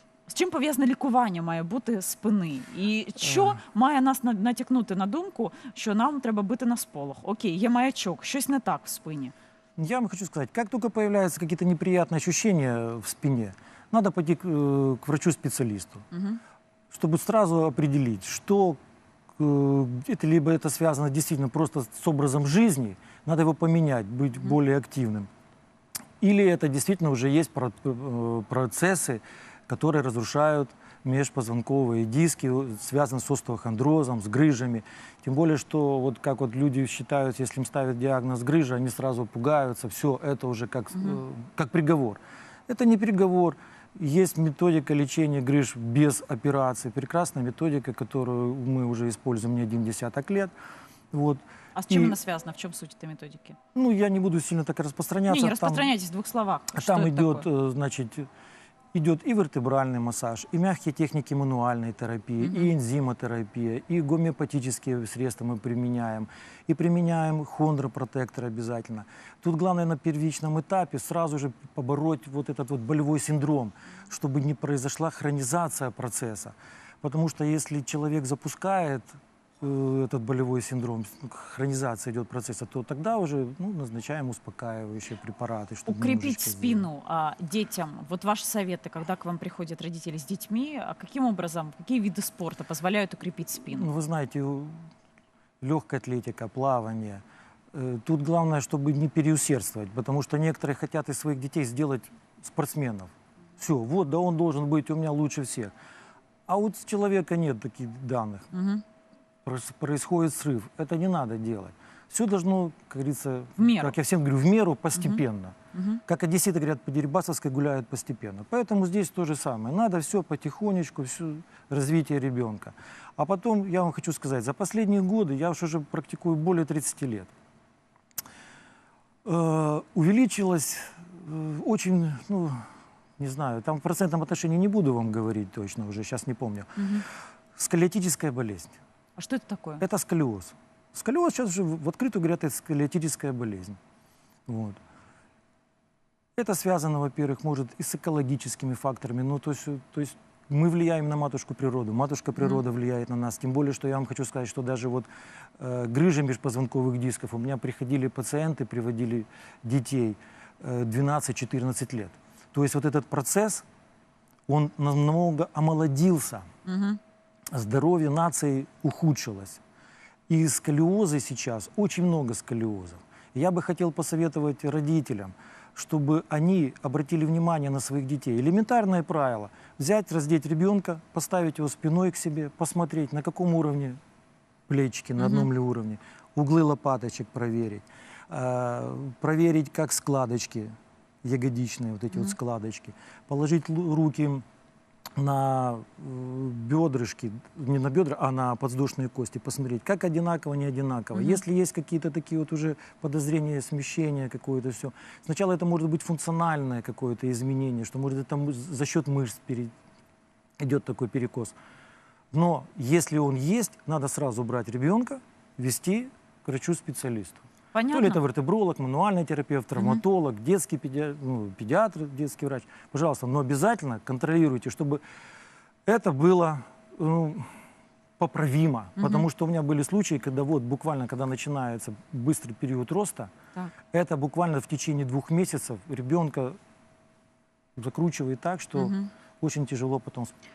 З чим пов'язане лікування має бути спини? І що Е. має нас натякнути на думку, що нам треба бити на сполох? Окей, є маячок, щось не так в спині. Я вам хочу сказать, как только появляются какие-то неприятные ощущения в спине, надо пойти к, э, к врачу-специалисту, Угу. Чтобы сразу определить, что э, это либо это связано действительно просто с образом жизни, надо его поменять, быть Мгм. более активным, или это действительно уже есть про- э, процессы, которые разрушают межпозвонковые диски, э, связаны с остеохондрозом, с грыжами. Тем более, что вот как вот люди считают, если им ставят диагноз грыжа, они сразу пугаются, все, это уже как, э, Мгм. как приговор. Это не приговор. Есть методика лечения грыж без операции. Прекрасная методика, которую мы уже используем не один десяток лет. Вот. А с чем и, она связана? В чем суть этой методики? Ну, я не буду сильно так распространяться. Не, не распространяйтесь там, в двух словах. Там Что идет, э, значит, идет и вертебральный массаж, и мягкие техники мануальной терапии, Мгм. и энзимотерапия, и гомеопатические средства мы применяем, и применяем хондропротектор обязательно. Тут главное на первичном этапе сразу же побороть вот этот вот болевой синдром, чтобы не произошла хронизация процесса. Потому что если человек запускает этот болевой синдром, ну, хронизация идет процесса, то тогда уже ну, назначаем успокаивающие препараты. Чтобы Укрепить спину а, детям. Вот ваши советы, когда к вам приходят родители с детьми, а каким образом, какие виды спорта позволяют укрепить Ну, спину? вы знаете, легкая атлетика, плавание. Э, Тут главное, чтобы не переусердствовать, потому что некоторые хотят из своих детей сделать спортсменов. Все, вот, да он должен быть у меня лучше всех. А вот с человека нет таких данных. Мгм. Происходит срыв. Это не надо делать. Все должно, как говорится, В меру. как я всем говорю, в меру постепенно. Мгм. Как одесситы говорят, по Дерибасовской гуляют постепенно. Поэтому здесь то же самое. Надо все потихонечку, все развитие ребенка. А потом, я вам хочу сказать, за последние годы, я уж уже практикую более 30 лет, э, увеличилось э, очень, ну, не знаю, там в процентном отношении не буду вам говорить точно уже, сейчас не помню, Мгм. сколиотическая болезнь. А что это такое? Это сколиоз. Сколиоз сейчас уже в открытую говорят, это сколиотическая болезнь. Вот. Это связано, во-первых, может и с экологическими факторами. Ну, то есть, то есть мы влияем на матушку природу, матушка природа влияет на нас. Тем более, что я вам хочу сказать, что даже вот э, грыжа межпозвонковых дисков, у меня приходили пациенты, приводили детей э, 12-14 лет. То есть вот этот процесс, он намного омолодился, Угу. Здоровье нации ухудшилось. И сколиозы сейчас, очень много сколиозов. Я бы хотел посоветовать родителям, чтобы они обратили внимание на своих детей. Элементарное правило. Взять, раздеть ребенка, поставить его спиной к себе, посмотреть, на каком уровне плечики, на одном ли уровне, углы лопаточек проверить, э, проверить, как складочки ягодичные, вот эти вот складочки, положить руки на бедрышки, не на бедра, а на подвздошные кости, посмотреть, как одинаково, не одинаково. Если есть какие-то такие вот уже подозрения, смещения какое-то все. Сначала это может быть функциональное какое-то изменение, что может это за счет мышц пере- идет такой перекос. Но если он есть, надо сразу брать ребенка, вести к врачу-специалисту. То Понятно. ли это вертебролог, мануальный терапевт, травматолог, детский педи- ну, педиатр, детский врач. Пожалуйста, но обязательно контролируйте, чтобы это было ну, поправимо. Потому что у меня были случаи, когда вот буквально, когда начинается быстрый период роста, Так. это буквально в течение двух месяцев ребенка закручивает так, что очень тяжело потом